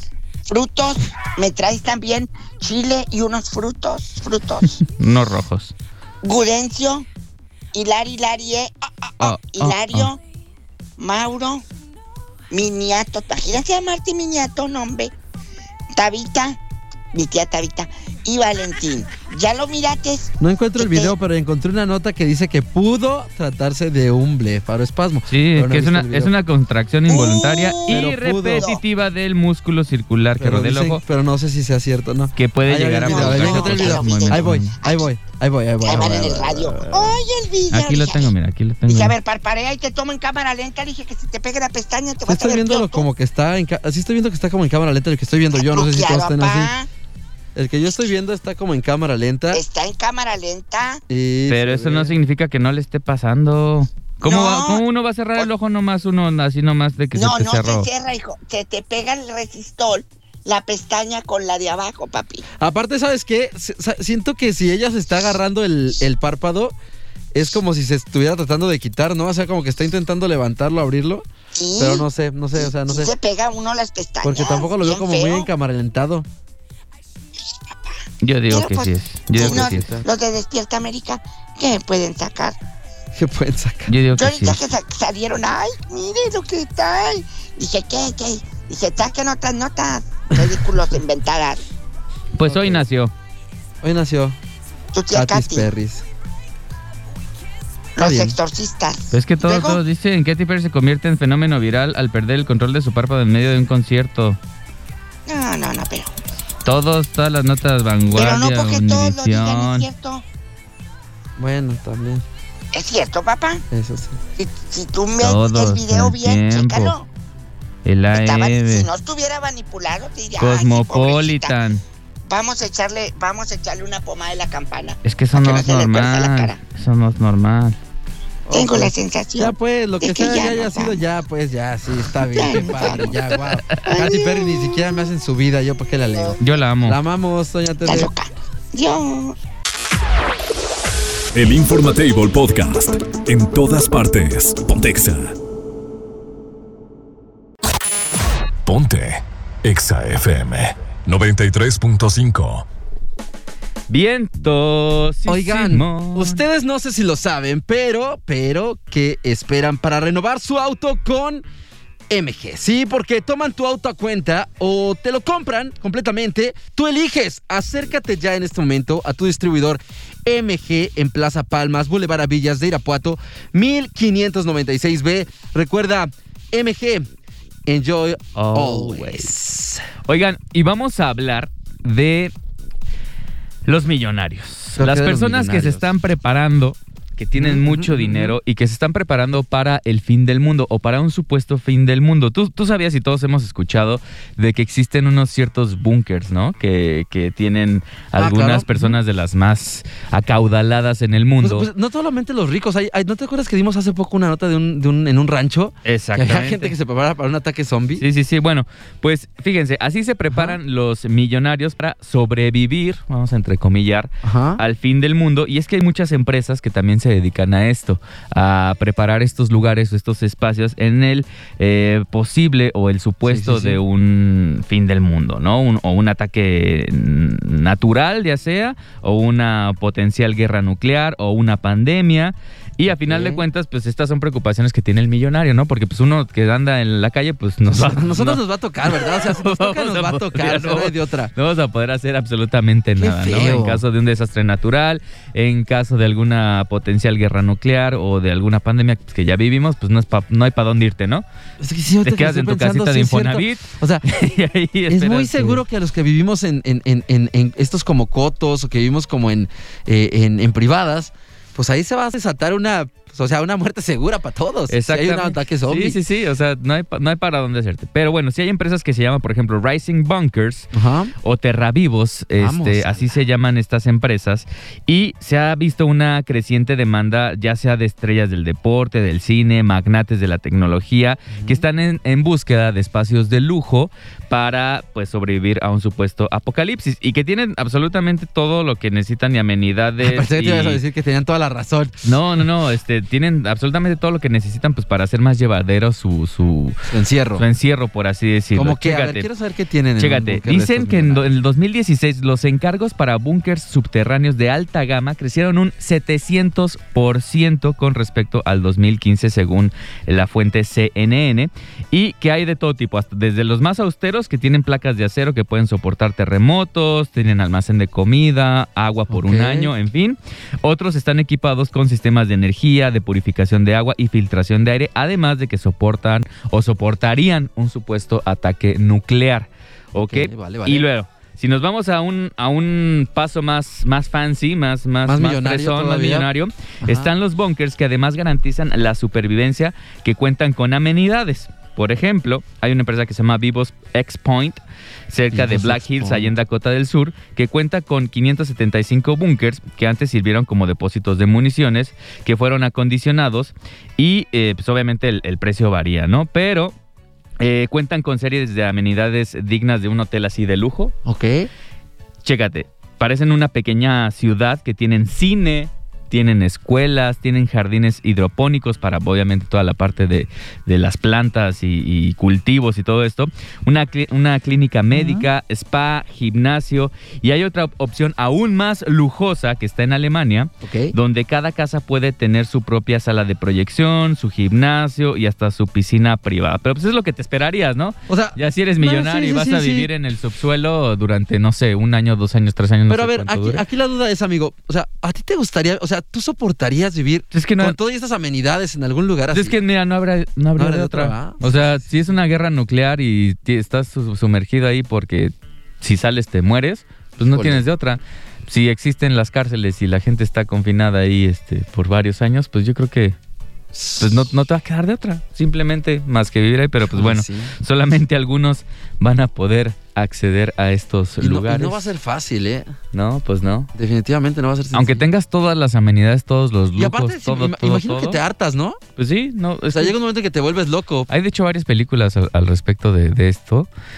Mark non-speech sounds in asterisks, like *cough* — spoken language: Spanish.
frutos, me traes también chile y unos frutos, frutos. *laughs* Unos rojos. Gudencio, Hilari, Hilarie, Hilario, Mauro, Miniato, imagínate llamarte Miniato, nombre. Tabita, mi tía Tabita, y Valentín. ¿Ya lo mirates? No encuentro el video, pero encontré una nota que dice que pudo tratarse de un blefaroespasmo. Sí, es no que es una, es una contracción involuntaria Uh, y pudo. repetitiva del músculo circular que Pero, rodea el ojo pero no sé si sea cierto, ¿no? que puede llegar a video, no, Ahí voy, ahí voy, ahí voy, ahí voy. Ahí en voy, el ahí radio. el video. Aquí lo tengo, mira, aquí lo tengo. Dije, a ver, parparea y te tomo en cámara lenta. Dije que si te pegue la pestaña te vas a estoy ver viéndolo piojo. como que está en ca- sí estoy viendo que está como en cámara lenta el que estoy viendo yo, no sé si todos estén así. El que yo estoy viendo está como en cámara lenta Está en cámara lenta. y Pero eso no significa que no le esté pasando. ¿Cómo, No. va- cómo uno va a cerrar el ojo nomás uno así nomás de que No, se te no cerró? se cierra, hijo. Se te pega el resistol, la pestaña con la de abajo, papi. Aparte, ¿sabes qué? S- Siento que si ella se está agarrando el, el párpado es como si se estuviera tratando de quitar, ¿no? O sea, como que está intentando levantarlo, abrirlo, Sí. pero no sé, no sé, o sea, no sé. se pega uno las pestañas. Porque tampoco lo veo como muy feo. Yo digo Pero, que pues, sí es. Yo sí, digo no, que sí es. Los de Despierta América, ¿qué pueden sacar? ¿Qué pueden sacar? Yo digo Yo que sí ahorita es. que sa- salieron, ay, mire lo que trae. Dije, ¿qué, qué? Dije, saquen otras notas ridículos *laughs* inventadas. Pues hoy nació. Hoy nació Tu tía Katy Katy, Perris. Los exorcistas. Es que todos, todos dicen que Katy Perry se convierte en fenómeno viral al perder el control de su párpado en medio de un concierto. No, no, no, pero. Todos, todas las notas Pero vanguardia, no porque todos lo digan, es cierto. Bueno, también, Es cierto, papá. eso sí. Si, si tú ves Todos, el video el bien, tiempo. chécalo. El Estaba- si AEB, no estuviera manipulado, te diría, ay. Cosmopolitan. Vamos a echarle, vamos a echarle una pomada de la campana. Es que eso no que es no normal. Eso no es normal. Tengo la sensación. Ya pues, lo que sea ya ya haya sido ya, pues ya, sí, está bien, Ya qué nos padre, vamos. ya, wow. Katy Perry ni siquiera me hacen su vida, yo para qué la leo. Yo la amo. La amamos, doña Está loca. Dios. El Informatable Podcast. En todas partes. Pontexa. Ponte. Exa FM 93.5. Vientos. Oigan, ustedes no sé si lo saben, pero, pero, ¿qué esperan para renovar su auto con MG? Sí, porque toman tu auto a cuenta o te lo compran completamente. Tú eliges. Acércate ya en este momento a tu distribuidor MG en Plaza Palmas, Boulevard Villas de Irapuato, 1596B. Recuerda, MG, enjoy always. Oigan, y vamos a hablar de los millonarios. Las los personas que se están preparando, que tienen mucho dinero y que se están preparando para el fin del mundo o para un supuesto fin del mundo. Tú, tú sabías y todos hemos escuchado de que existen unos ciertos búnkers, ¿no? Que, que tienen Ah, algunas claro. personas de las más acaudaladas en el Pues, mundo. pues, no solamente los ricos, hay, hay- ¿no te acuerdas que dimos hace poco una nota de un, de un- en un rancho? Que Exactamente. había gente que se prepara para un ataque zombie. Sí, sí, sí. Bueno, pues fíjense, así se preparan los millonarios para sobrevivir, vamos a entrecomillar, Ajá. al fin del mundo. Y es que hay muchas empresas que también se dedican a esto, a preparar estos lugares o estos espacios en el eh, posible o el supuesto Sí, sí, sí. de un fin del mundo, ¿no? Un- o un ataque natural, ya sea, o una potencial guerra nuclear, o una pandemia. Y a final de cuentas, pues estas son preocupaciones que tiene el millonario, ¿no? Porque pues uno que anda en la calle, pues nos va A *laughs* nosotros no- nos va a tocar, ¿verdad? O sea, si nos *laughs* toca, va a tocar, no no. hay de otra. no vamos a poder hacer absolutamente nada, ¿no? En caso de un desastre natural, en caso de alguna potencial guerra nuclear o de alguna pandemia pues, que ya vivimos, pues no, es pa- no hay para dónde irte, ¿no? Es que ahorita Te que quedas en tu pensando, casita de sí. Infonavit O sea, *laughs* y ahí es muy seguro que a los que vivimos en, en- en- en- en estos como cotos o que vivimos como en, eh, en, en privadas, pues ahí se va a desatar una, pues, o sea, una muerte segura para todos. Si hay un Exactamente. ataque zombie. Sí, sí, sí, o sea, no hay, no hay para dónde hacerte. Pero bueno, si hay empresas que se llaman, por ejemplo, Rising Bunkers, Ajá. o Terravivos, este, así se llaman estas empresas, y se ha visto una creciente demanda, ya sea de estrellas del deporte, del cine, magnates de la tecnología, que están en, en búsqueda de espacios de lujo para pues sobrevivir a un supuesto apocalipsis y que tienen absolutamente todo lo que necesitan y amenidades. *laughs* Pensé que te ibas a decir que tenían toda la razón. No, no, no, este, tienen absolutamente todo lo que necesitan pues para hacer más llevadero su, su, Su encierro. su encierro, por así decirlo. Como que, a ver, Chécate. quiero saber qué tienen en Chécate, de dicen que en, do- en el 2016 los encargos para búnkers subterráneos de alta gama crecieron un 700% con respecto al 2015 según la fuente CNN y que hay de todo tipo, hasta desde los más austeros que tienen placas de acero que pueden soportar terremotos, tienen almacén de comida, agua por un año, en fin. Otros están equipados con sistemas de energía, de purificación de agua y filtración de aire, además de que soportan o soportarían un supuesto ataque nuclear. ¿Ok? Ok, vale, vale. Y luego, si nos vamos a un, a un paso más, más fancy, más, más, Más más, millonario más están los bunkers que además garantizan la supervivencia que cuentan con amenidades. Por ejemplo, hay una empresa que se llama Vivos X Point, cerca de Black X Hills, Point. allá en Dakota del Sur, que cuenta con 575 bunkers que antes sirvieron como depósitos de municiones, que fueron acondicionados y eh, pues obviamente el, el precio varía, ¿no? Pero eh, cuentan con series de amenidades dignas de un hotel así de lujo. Ok. Chécate, parecen una pequeña ciudad que tienen cine, tienen escuelas, tienen jardines hidropónicos para obviamente toda la parte de, de las plantas y, y cultivos y todo esto, una, una clínica médica, spa, gimnasio y hay otra op- opción aún más lujosa que está en Alemania, donde cada casa puede tener su propia sala de proyección, su gimnasio y hasta su piscina privada. Pero pues es lo que te esperarías, ¿no? O sea, Ya si eres No, millonario sí, y vas sí, a vivir en el subsuelo durante, no sé, un año, dos años, tres años, no pero a sé ver, aquí, dure. aquí la duda es, amigo, o sea, ¿a ti te gustaría, o sea, tú soportarías vivir Es que no, con todas estas amenidades en algún lugar así? es que mira, no habrá, no habría habrá de otra. O sea, si es una guerra nuclear y estás su- sumergido ahí porque si sales te mueres, pues no Híjole. tienes de otra. Si existen las cárceles y la gente está confinada ahí este, por varios años, pues yo creo que pues no, no te va a quedar de otra. Simplemente más que vivir ahí, pero pues bueno, sí. solamente algunos van a poder acceder a estos Y no, y lugares. no va a ser fácil, ¿eh? No, pues no. Definitivamente no va a ser sencillo. Aunque tengas todas las amenidades, todos los Y lujos, aparte, todo, ima- todo, imagino todo, que te hartas, ¿no? Pues sí, no. O sea, que llega un momento que te vuelves loco. Hay de hecho varias películas al, al respecto de, de esto.